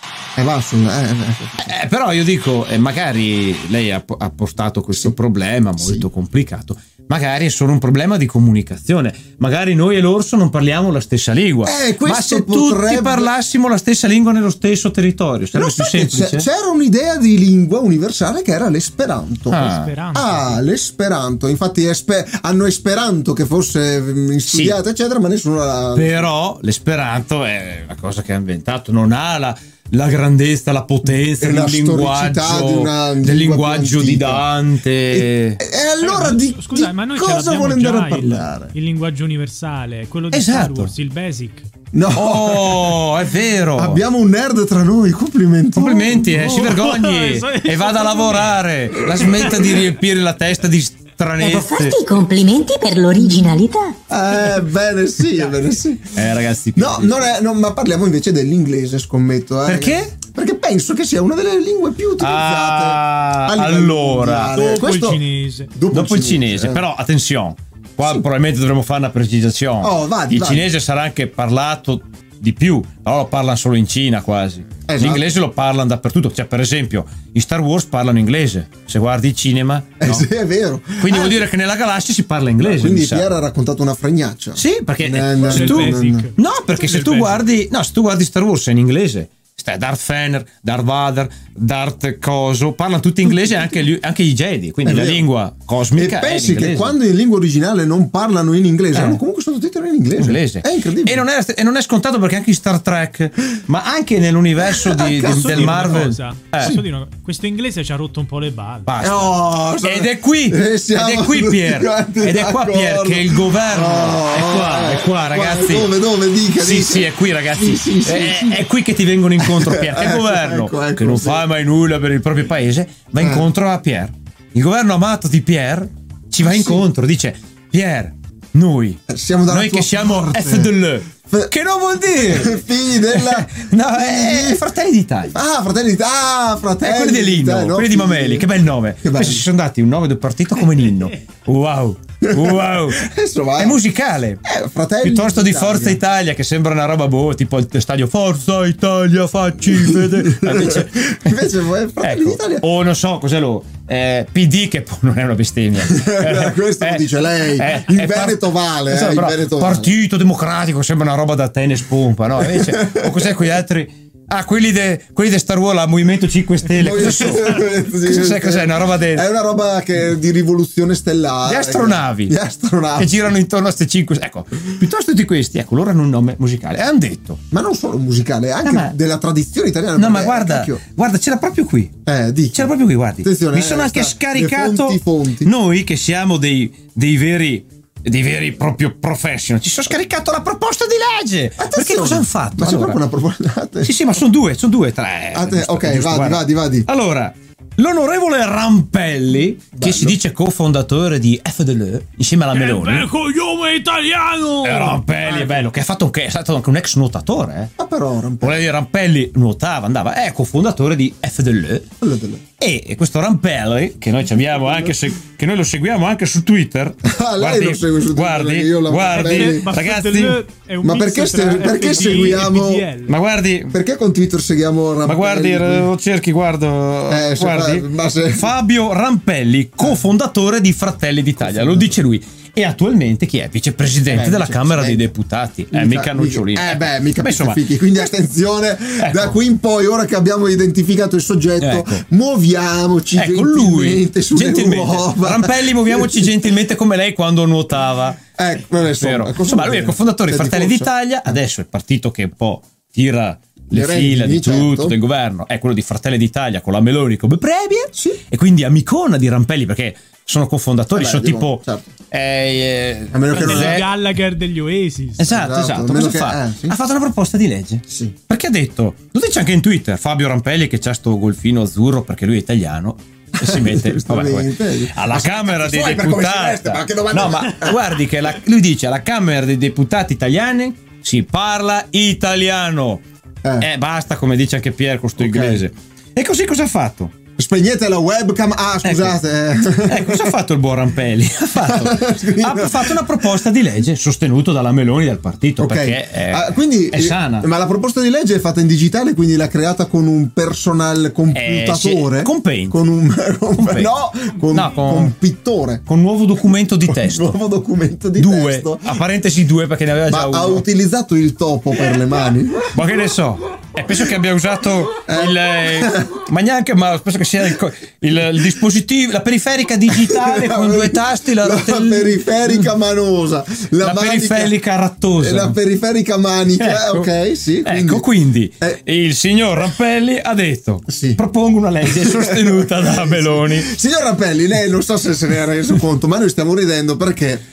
Eh, va, su, eh, eh. Eh, però io dico, eh, magari lei ha, po- ha portato questo problema molto complicato, magari è solo un problema di comunicazione, magari noi e l'orso non parliamo la stessa lingua, Eh, questo ma se tutti potrebbe- parlassimo la stessa lingua nello stesso territorio, Lo sarebbe più sai che certo, semplice. c'è- c'era un'idea di lingua universale che era l'esperanto. Ah. Speranza. Ah, l'esperanto. Infatti espe- hanno esperanto che fosse mm, studiata, eccetera, ma nessuno l'ha. Però l'esperanto è una cosa che ha inventato, non ha la, la grandezza, la potenza E di la un storicità linguaggio, di una lingua del linguaggio più di antica. Dante. E, eh, e allora ma- di, scusa, di ma noi ce cosa l'abbiamo vuole andare già a parlare? Il, il linguaggio universale, quello di Star Esatto. Wars, il basic. No, Oh, è vero! abbiamo un nerd tra noi. Complimenti. Complimenti, eh, si vergogni Oh, e vada a lavorare. La smetta di riempire la testa di Devo stranezze. farti i complimenti per l'originalità. Eh, bene, sì, ebbene sì. Eh, ragazzi, No, quindi- non è, no, ma parliamo invece dell'inglese, scommetto. eh. Perché? Perché penso che sia una delle lingue più utilizzate. Ah, a livello allora. mondiale. Dopo Questo- il cinese. dopo il cinese, eh. però attenzione, qua Sì. probabilmente dovremmo fare una precisazione. Oh, vai, Il vai. cinese sarà anche parlato di più, però lo parlano solo in Cina quasi. Esatto. L'inglese lo parlano dappertutto, cioè per esempio in Star Wars parlano inglese, se guardi il cinema... Eh, no. sì, è vero. Quindi Ah, vuol dire che nella galassia si parla inglese. mi Quindi sa. Piero ha raccontato una fregnaccia. Sì, perché No, eh, no, se Del no, tu... no, basic. no. No, perché se Del tu basic. guardi, no, se tu guardi Star Wars è in inglese. Sta Darth Fener, Darth Vader, Darth Coso, parlano tutti inglese e anche, gli- anche i Jedi, quindi È la vero. lingua E cosmica. eh, è pensi in che inglese. quando in lingua originale non parlano in inglese, hanno comunque sottotitoli in inglese. inglese. È incredibile. E non è, e non è scontato perché anche in Star Trek, ma anche nell'universo di- di- Posso del dire una Marvel. cosa? Eh, Posso dire una cosa? Questo inglese ci ha rotto un po' le balle. basta. Oh, Ed è qui, eh, siamo ed è qui tutti Pier, quanti ed è qua d'accordo. Pier che il governo Oh, è qua, eh, è qua ragazzi. Dove, dove, dica, Sì, dica. sì, è qui ragazzi, Eh, Sì, sì, sì, è, sì. è qui che ti vengono incontro Pier, è il Ecco, governo ecco, ecco, che non sì. fa mai nulla per il proprio paese, va Eh. incontro a Pier. Il governo amato di Pier ci va Sì. Eh, incontro, dice Pier, noi, Siamo dalla eh, noi tua che siamo parte." FDL, F- che non vuol dire Figli della... No, è, è Fratelli d'Italia. Ah, fratelli d'Italia. Ah, È fratelli Eh, quelli di Lino, d'Italia, no? quelli di Mameli, che bel nome. bello. Questi si sono dati un nome del partito come Ninno. Wow, wow. Insomma, È musicale. Eh, fratelli Piuttosto di d'Italia. Forza Italia, che sembra una roba boh, tipo il stadio Forza Italia, facci vedere. Ah, Invece, Invece voi, Fratelli Ecco. d'Italia. O non so cos'è lo eh, PD, che poi non è una bestemmia. Eh, Questo lo dice lei. In è par- Veneto vale, eh, Insomma, in però, Veneto vale. Partito Democratico, sembra una roba da tennis pompa, no? Invece, o cos'è quegli altri? Ah, quelli de, quelli de Star Wars, ah, Movimento 5 Stelle. Cosa sono? Cos'è, cos'è? Una roba de- È una roba che, di rivoluzione stellare. Gli astronavi. eh, Gli astronavi. che girano intorno a queste 5 ecco piuttosto di questi ecco loro hanno un nome musicale e hanno detto Ma non solo musicale, anche No, Eh, ma- della tradizione italiana. no ma perché, guarda Eh, cacchio, guarda c'era proprio qui eh, dica. c'era proprio qui guardi Attenzione, mi eh, sono anche sta- scaricato le Fonti, fonti. noi che siamo dei, dei veri dei veri proprio professional ci sono scaricato la proposta di legge perché Attenzione. cosa hanno fatto Ma c'è Allora- proprio una proposta. sì sì ma sono due sono due tre Ah, te- Giusto, ok, giusto, vadi, guarda. vadi, vadi. allora L'onorevole Rampelli, che si dice cofondatore di FDL insieme alla Meloni. È un cognome italiano! Eh, Rampelli è bello, che è, fatto anche, è stato anche un ex nuotatore. Eh. Ma Ah, però, Rampelli. Volevi Rampelli nuotava, andava, è cofondatore di FDL. quello delle- E questo Rampelli, che noi, ci abbiamo anche se- che noi lo seguiamo anche su Twitter. Ah, lei lo segue su Twitter, Guardi, io la- guardi, Rampelli. Ma ragazzi. Fratello Eh, è un Ma mix perché tra se- perché FD e seguiamo- PDL? Ma guardi, Perché con Twitter seguiamo Rampelli? ma guardi, lo cerchi, guardo. Eh, se guardi. fa- ma se- Fabio Rampelli, cofondatore di Fratelli d'Italia, lo dice lui. E attualmente chi è? Vicepresidente Eh, della vicepresidente. Camera dei Deputati. Eh, mica Nocciolini. Eh beh, mica Ma insomma, pizzifichi. Quindi attenzione, da qui in poi, ora che abbiamo identificato il soggetto, Ecco. muoviamoci Ecco lui, gentilmente sulle gentilmente. uova. Rampelli, muoviamoci gentilmente come lei quando nuotava. Ecco, non è Cioè, Vero. solo. Insomma, lui è il cofondatore di Fratelli d'Italia, adesso il partito che un po' tira le Le fila di redini, tutto, certo. del governo, è quello di Fratelli d'Italia con la Meloni come premier Sì. e quindi amicona di Rampelli perché sono cofondatori, Vabbè, sono dico, tipo... certo. eh, eh, A meno che Fratello non eh, è- Gallagher degli Oasis. Esatto, Esatto, esatto. almeno Cosa che- fa? eh, sì. Ha fatto una proposta di legge. Sì. Perché ha detto, lo dice anche in Twitter, Fabio Rampelli che c'ha sto golfino azzurro perché lui è italiano. E si mette vabbè, vabbè. alla Camera dei suoi per come si veste, ma Deputati. che domanda- No, ma guardi che la- lui dice alla Camera dei Deputati italiani si parla italiano. Eh. Eh, basta, come dice anche Pier con sto inglese. E così cosa ha fatto? Spegnete la webcam. Ah, Ecco. scusate. Eh, cosa ha fatto il buon Rampelli? Ha fatto, ha fatto una proposta di legge sostenuto dalla Meloni dal partito Ok, Certo, perché è, Ah, quindi, è sana. eh, Ma la proposta di legge è fatta in digitale, quindi l'ha creata con un personal computatore. sì, Eh, con Paint. Con un con- Con Paint. no, con, No, con- con pittore. Con nuovo documento di testo. Nuovo documento di due, testo. a parentesi due perché ne aveva Ma già uno. ha utilizzato il topo per le mani? Ma che ne so? Eh, penso che abbia usato Eh. il. eh, Ma neanche, ma penso che sia il, co- il- il dispositivo, la periferica digitale Ah, con due tasti, la, rotell- periferica manosa. La, la manica- periferica rattosa. La periferica manica, Ecco. ok, sì. Ecco, quindi Eh. il signor Rappelli ha detto: Sì. propongo una legge sostenuta da Meloni. Signor Rappelli, lei non so se se ne è reso conto, ma noi stiamo ridendo perché